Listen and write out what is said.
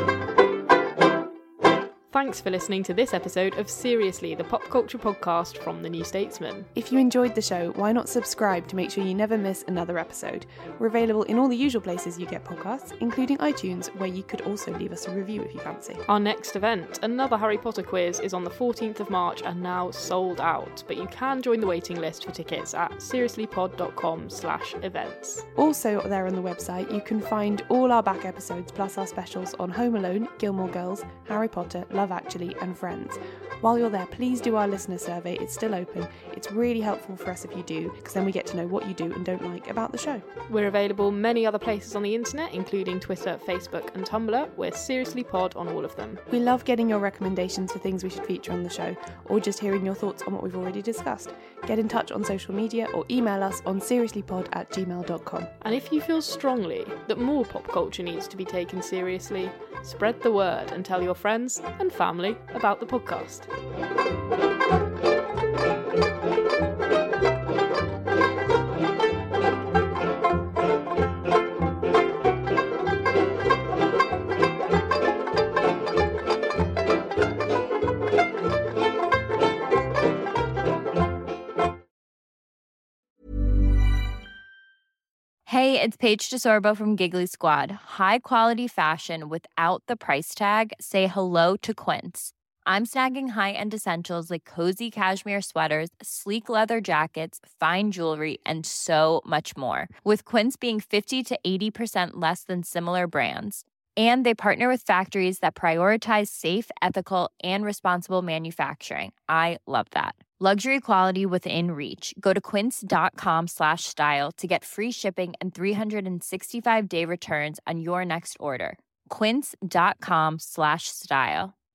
Thanks for listening to this episode of Seriously, the pop culture podcast from The New Statesman. If you enjoyed the show, why not subscribe to make sure you never miss another episode? We're available in all the usual places you get podcasts, including iTunes, where you could also leave us a review if you fancy. Our next event, another Harry Potter quiz, is on the 14th of March and now sold out, but you can join the waiting list for tickets at seriouslypod.com slash events. Also, there on the website, you can find all our back episodes plus our specials on Home Alone, Gilmore Girls, Harry Potter, Love Actually, and Friends. While you're there, please do our listener survey. It's still open. It's really helpful for us if you do, because then we get to know what you do and don't like about the show. We're available many other places on the internet, including Twitter, Facebook, and Tumblr. We're Seriously Pod on all of them. We love getting your recommendations for things we should feature on the show, or just hearing your thoughts on what we've already discussed. Get in touch on social media or email us on seriouslypod at gmail.com. And if you feel strongly that more pop culture needs to be taken seriously, spread the word and tell your friends and family about the podcast. Hey, it's Paige DeSorbo from Giggly Squad. High quality fashion without the price tag. Say hello to Quince. I'm snagging high-end essentials like cozy cashmere sweaters, sleek leather jackets, fine jewelry, and so much more. With Quince being 50 to 80% less than similar brands. And they partner with factories that prioritize safe, ethical, and responsible manufacturing. I love that. Luxury quality within reach. Go to quince.com slash style to get free shipping and 365 day returns on your next order. Quince.com slash style.